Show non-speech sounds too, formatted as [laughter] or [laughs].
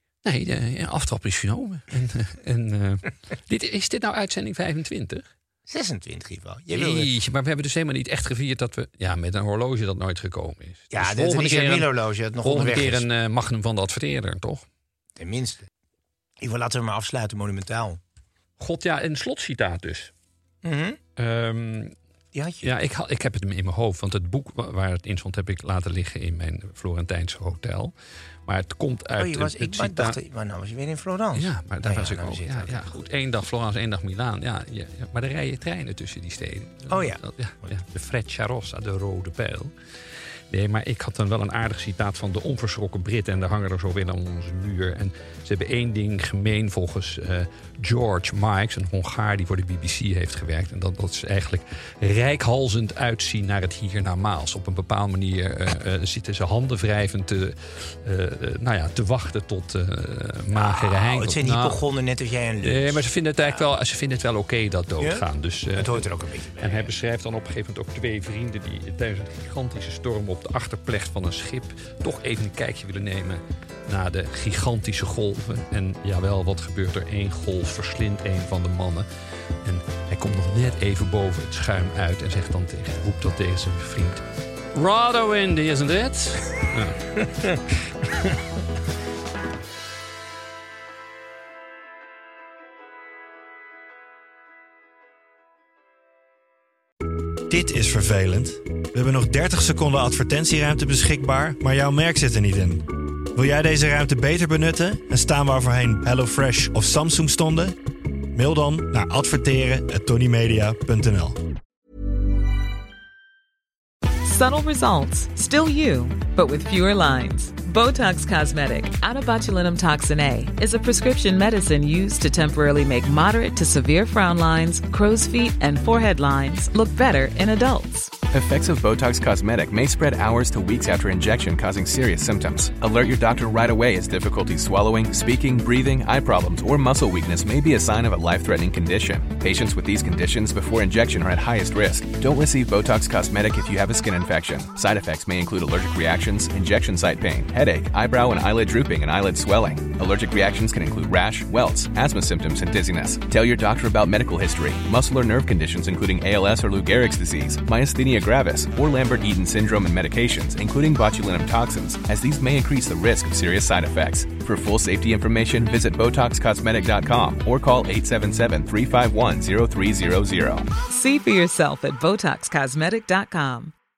Nee, de aftrap is genomen. En, [laughs] eh, en, [laughs] dit, is dit nou uitzending 25? 26 in ieder geval. Je wilde- Jeetje, maar we hebben dus helemaal niet echt gevierd dat we... Ja, met een horloge dat nooit gekomen is. Ja, Dus dit volgende is keer een wielhorloge dat nog Volgende onderweg keer is. een eh, magnum van de adverteerder, toch? Tenminste. Geval laten we maar afsluiten, monumentaal. God, ja, een slotcitaat dus. Mhm. Ehm, Die had je. ja, ik, ik heb het in mijn hoofd. Want het boek wa- waar het in stond heb ik laten liggen in mijn Florentijnse hotel. Maar het komt uit oh, je was, het ik dacht, maar nou was je weer in Florence. Ja, maar daar Oh was ik nou ook. Ja, ja, goed. Eén dag Florence, één dag Milaan. Ja, maar er rijden treinen tussen die steden. Oh ja. Dat- ja, ja, de Freccia Rossa, de rode pijl. Nee, maar ik had dan wel een aardig citaat van de onverschrokken Britten. En daar hangen er zoveel aan onze muur. En ze hebben één ding gemeen volgens eh, George Mikes, een Hongaar die voor de BBC heeft gewerkt. En dat, dat is eigenlijk rijkhalzend uitzien naar het hiernamaals. Op een bepaalde manier eh, eh, zitten ze handen wrijvend te, nou ja, te wachten tot magere Oh, Henk. het zijn Nou, hypochonderen net als jij een lunch. Nee, maar ze vinden het eigenlijk wel, ze vinden het wel oké dat doodgaan. Dus, eh, Het hoort er ook een beetje bij. En hij beschrijft dan op een gegeven moment ook twee vrienden die tijdens een gigantische storm op de achterplecht van een schip toch even een kijkje willen nemen naar de gigantische golven. En jawel, wat gebeurt er? Eén golf verslindt een van de mannen. En hij komt nog net even boven het schuim uit en zegt dan tegen, roept dat tegen zijn vriend. Rather windy, isn't it? Ja. [laughs] Dit is vervelend. We hebben nog 30 seconden advertentieruimte beschikbaar, maar jouw merk zit er niet in. Wil jij deze ruimte beter benutten en staan waar voorheen HelloFresh of Samsung stonden? Mail dan naar adverteren@tonymedia.nl. Subtle results, still you, but with fewer lines. Botox Cosmetic, out of botulinum toxin A, is a prescription medicine used to temporarily make moderate to severe frown lines, crow's feet, and forehead lines look better in adults. Effects of Botox Cosmetic may spread hours to weeks after injection, causing serious symptoms. Alert your doctor right away as difficulty swallowing, speaking, breathing, eye problems, or muscle weakness may be a sign of a life threatening condition. Patients with these conditions before injection are at highest risk. Don't receive Botox Cosmetic if you have a skin infection. Side effects may include allergic reactions, injection site pain, headache, eyebrow and eyelid drooping, and eyelid swelling. Allergic reactions can include rash, welts, asthma symptoms, and dizziness. Tell your doctor about medical history, muscle or nerve conditions including ALS or Lou Gehrig's disease, myasthenia gravis, or Lambert-Eaton syndrome and medications, including botulinum toxins, as these may increase the risk of serious side effects. For full safety information, visit BotoxCosmetic.com or call 877-351-0300. See for yourself at BotoxCosmetic.com.